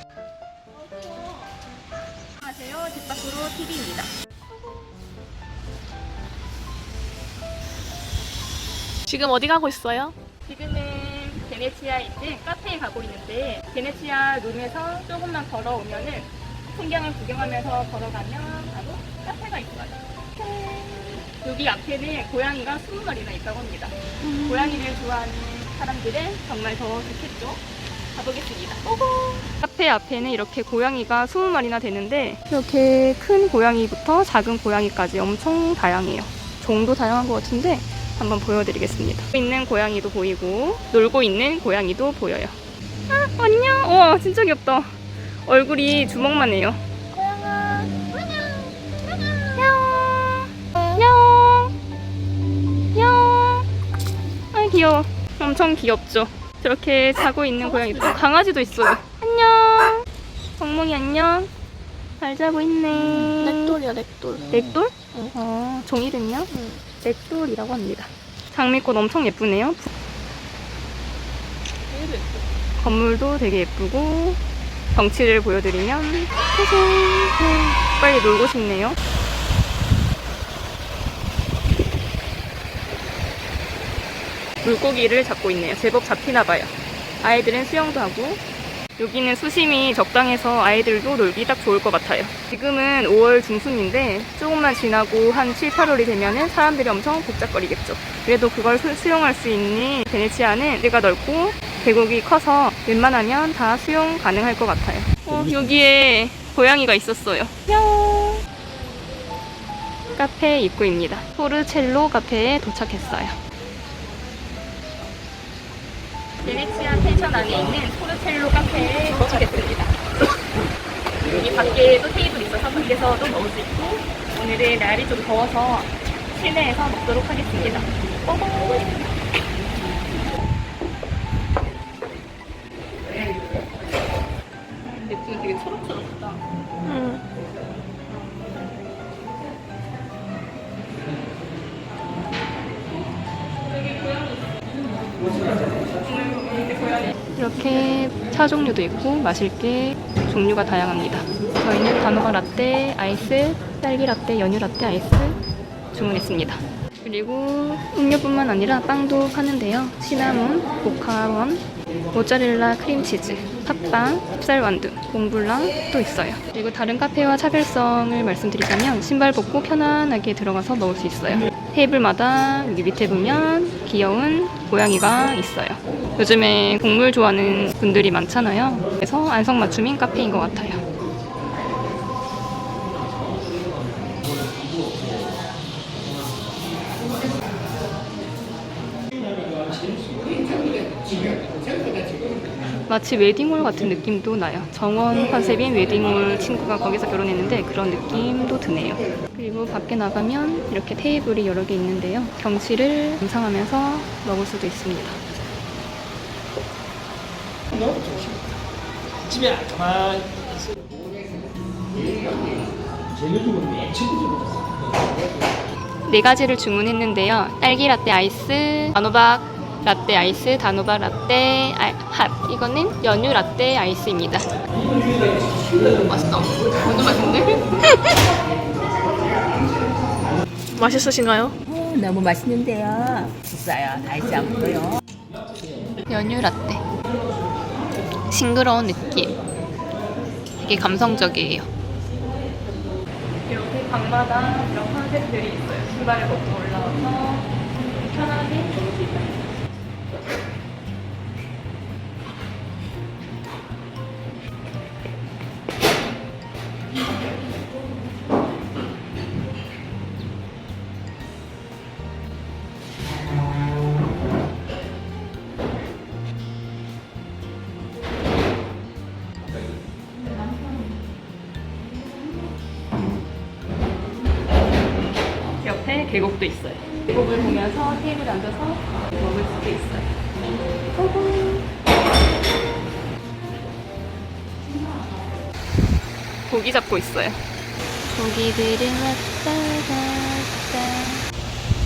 안녕하세요. 집 밖으로 TV입니다. 지금 어디 가고 있어요? 지금은 베네치아에 있는 카페에 가고 있는데 베네치아 룸에서 조금만 걸어오면은 풍경을 구경하면서 걸어가면 바로 카페가 있어요. 여기 앞에는 고양이가 20마리나 있다고 합니다. 고양이를 좋아하는 사람들은 정말 더 좋겠죠? 가보겠습니다. 카페 앞에는 이렇게 고양이가 20마리나 되는데 이렇게 큰 고양이부터 작은 고양이까지 엄청 다양해요. 종도 다양한 것 같은데 한번 보여드리겠습니다. 있는 고양이도 보이고 놀고 있는 고양이도 보여요. 아 안녕. 와 진짜 귀엽다. 얼굴이 주먹만 해요. 고양아 안녕. 안녕. 안녕. 아 귀여워. 엄청 귀엽죠. 저렇게 자고 있는 고양이도 강아지도 있어요. 안녕. 멍멍이 안녕. 잘 자고 있네. 렉돌이야 렉돌 렉돌? 응. 어, 종 이름이요? 응. 렉돌이라고 합니다. 장미꽃 엄청 예쁘네요. 건물도 되게 예쁘고 경치를 보여드리면. 빨리 놀고 싶네요. 물고기를 잡고 있네요. 제법 잡히나 봐요. 아이들은 수영도 하고 여기는 수심이 적당해서 아이들도 놀기 딱 좋을 것 같아요. 지금은 5월 중순인데 조금만 지나고 한 7, 8월이 되면은 사람들이 엄청 복잡거리겠죠. 그래도 그걸 수, 수용할 수 있는 베네치아는 데가 넓고 계곡이 커서 웬만하면 다 수용 가능할 것 같아요. 어, 여기에 고양이가 있었어요. 뿅! 카페 입구입니다. 포르첼로 카페에 도착했어요. 베네치아 펜션 안에 있는 포르첼로 카페에 도착했습니다. 여기 밖에도 테이블 있어서 밖에서도 먹을 수 있고 오늘은 날이 좀 더워서 실내에서 먹도록 하겠습니다. 뽀뽀! 느낌이 되게 초록초록하다. 응. 이렇게 차 종류도 있고 마실 게 종류가 다양합니다. 저희는 단호박 라떼, 아이스, 딸기 라떼, 연유 라떼, 아이스 주문했습니다. 그리고 음료뿐만 아니라 빵도 파는데요. 시나몬, 보카원, 모짜렐라 크림치즈, 팥빵, 등 몽블랑도 있어요. 그리고 다른 카페와 차별성을 말씀드리자면 신발 벗고 편안하게 들어가서 먹을 수 있어요. 테이블마다 여기 밑에 보면 귀여운 고양이가 있어요. 요즘에 동물 좋아하는 분들이 많잖아요. 그래서 안성맞춤인 카페인 것 같아요. 마치 웨딩홀 같은 느낌도 나요. 정원 컨셉인 웨딩홀 친구가 거기서 결혼했는데 그런 느낌도 드네요. 그리고 밖에 나가면 이렇게 테이블이 여러 개 있는데요. 경치를 감상하면서 먹을 수도 있습니다. 집에 친구들은 네 가지를 주문했는데요. 딸기 라떼 아이스, 단호박 라떼 아이스, 단호박 라떼 아, 핫. 이거는 연유 라떼 아이스입니다. 맛있다. 완전 맛있는데? 맛있으신가요? 어, 너무 맛있는데요. 비싸요. 다이스 안 보여. 연유 라떼. 싱그러운 느낌. 되게 감성적이에요. 이렇게 방마다 이런 컨셉들이 있어요. 신발을 벗고 올라와서 편하게 옆에 계곡도 있어요. 계곡을 보면서 테이블에 앉아서 먹을 수도 있어요. 호호. 고기 잡고 있어요. 고기들을 왔다 갔다.